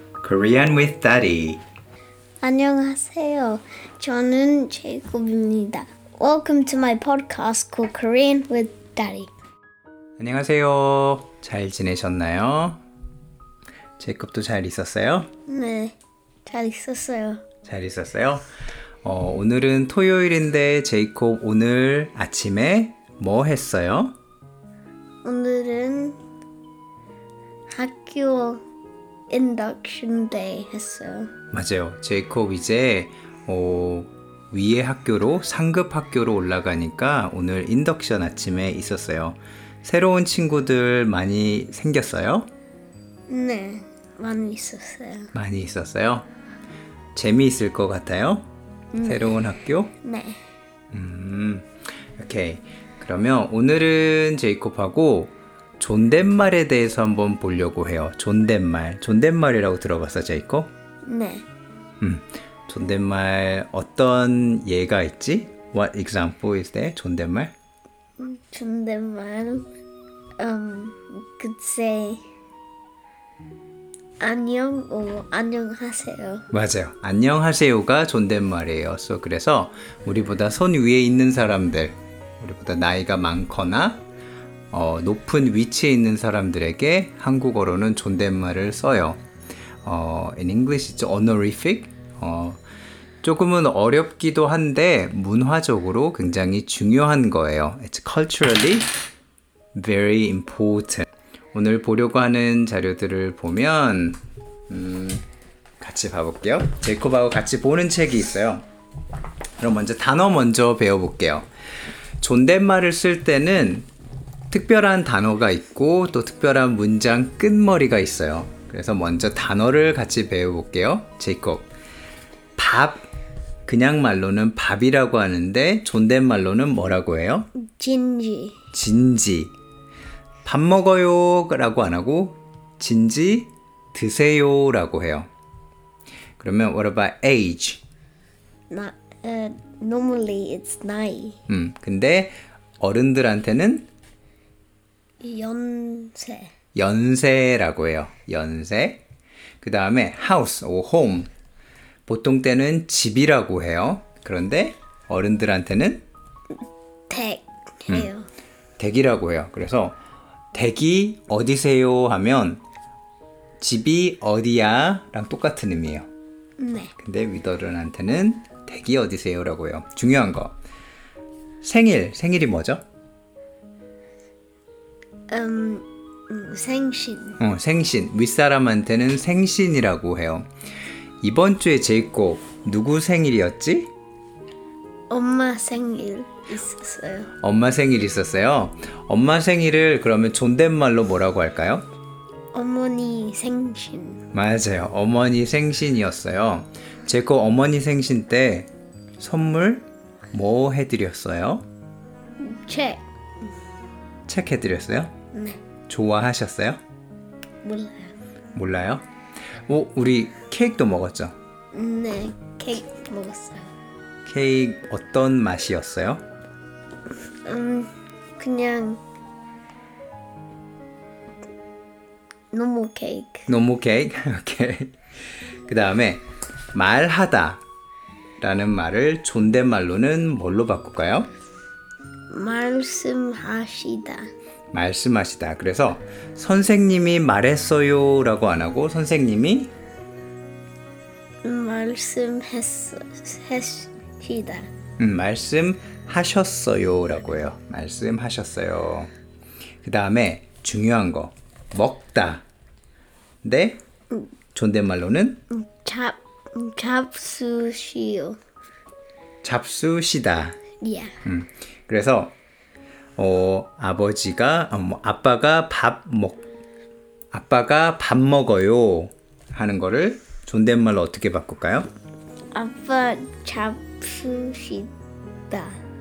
Korean with Daddy. 안녕하세요. 저는 제이콥입니다. Welcome to my podcast called Korean with Daddy. 안녕하세요. 잘 지내셨나요? 제이콥도 잘 있었어요? 네, 잘 있었어요. 잘 있었어요? 어, 오늘은 토요일인데 제이콥 오늘 아침에 뭐 했어요? 오늘은 학교 induction day 했어요. 맞아요. 제이콥 이제 어, 위에 학교로 상급 학교로 올라가니까 오늘 인덕션 아침에 있었어요. 새로운 친구들 많이 생겼어요? 네, 많이 있었어요. 많이 있었어요. 재미있을 것 같아요. 새로운 학교. 네, 음, 오케이. 그러면 오늘은 제이콥하고 존댓말에 대해서 한번 보려고 해요. 존댓말. 존댓말이라고 들어봤어, 제이콥? 네. 음, 존댓말 어떤 예가 있지? What example is there? 존댓말? 존댓말. Um, could say 안녕 or 안녕하세요. 맞아요. 안녕하세요가 존댓말이에요. So, 그래서 우리보다 손 위에 있는 사람들, 우리보다 나이가 많거나 어, 높은 위치에 있는 사람들에게 한국어로는 존댓말을 써요. 어, in English it's honorific. 어, 조금은 어렵기도 한데 문화적으로 굉장히 중요한 거예요. It's culturally very important. 오늘 보려고 하는 자료들을 보면 같이 봐볼게요. 제이콥하고 같이 보는 책이 있어요. 그럼 먼저 단어 먼저 배워볼게요. 존댓말을 쓸 때는 특별한 단어가 있고 또 특별한 문장 끝머리가 있어요. 그래서 먼저 단어를 같이 배워볼게요. 제이콥. 밥. 그냥 말로는 밥이라고 하는데 존댓말로는 뭐라고 해요? 진지 진지. 밥 먹어요 라고 안 하고 진지 드세요 라고 해요. 그러면 what about age? 나 uh, normally it's 나이 음, 근데 어른들한테는 연세 연세라고 해요. 연세. 그 다음에 house or home. 보통 때는 집이라고 해요. 그런데 어른들한테는 댁 해요. 댁이라고 해요. 그래서 댁이 어디세요 하면 집이 어디야랑 똑같은 의미예요. 네. 근데 위더른한테는 댁이 어디세요라고 해요. 중요한 거. 생일, 생일이 뭐죠? 음, 생신 어, 생신. 윗사람한테는 생신이라고 해요. 이번 주에 제이콥 누구 생일이었지? 엄마 생일 있었어요. 엄마 생일 있었어요. 엄마 생일을 그러면 존댓말로 뭐라고 할까요? 어머니 생신 맞아요. 어머니 생신이었어요. 제이콥 어머니 생신 때 선물 뭐 해드렸어요? 책 책 해드렸어요? 네. 좋아하셨어요? 몰라요. 몰라요? 오, 우리 케이크도 먹었죠? 네 케이크 먹었어요. 케이크 어떤 맛이었어요? 음 그냥 노멀 케이크 너무 케이크? 오케이. 그 다음에 말하다 라는 말을 존댓말로는 뭘로 바꿀까요? 말씀하시다 말씀하시다. 그래서 선생님이 말했어요 라고 안 하고 선생님이 말씀했시다 음, 말씀하셨어요라고 해요. 말씀하셨어요. 그 다음에 중요한 거 먹다. 네? 존댓말로는 잡 잡수시오 잡수시다. 야 그래서 어, 아버지가 어, 뭐, 아빠가 밥 먹, 아빠가 밥 먹어요 하는 거를 존댓말로 어떻게 바꿀까요? 아빠 잡수시다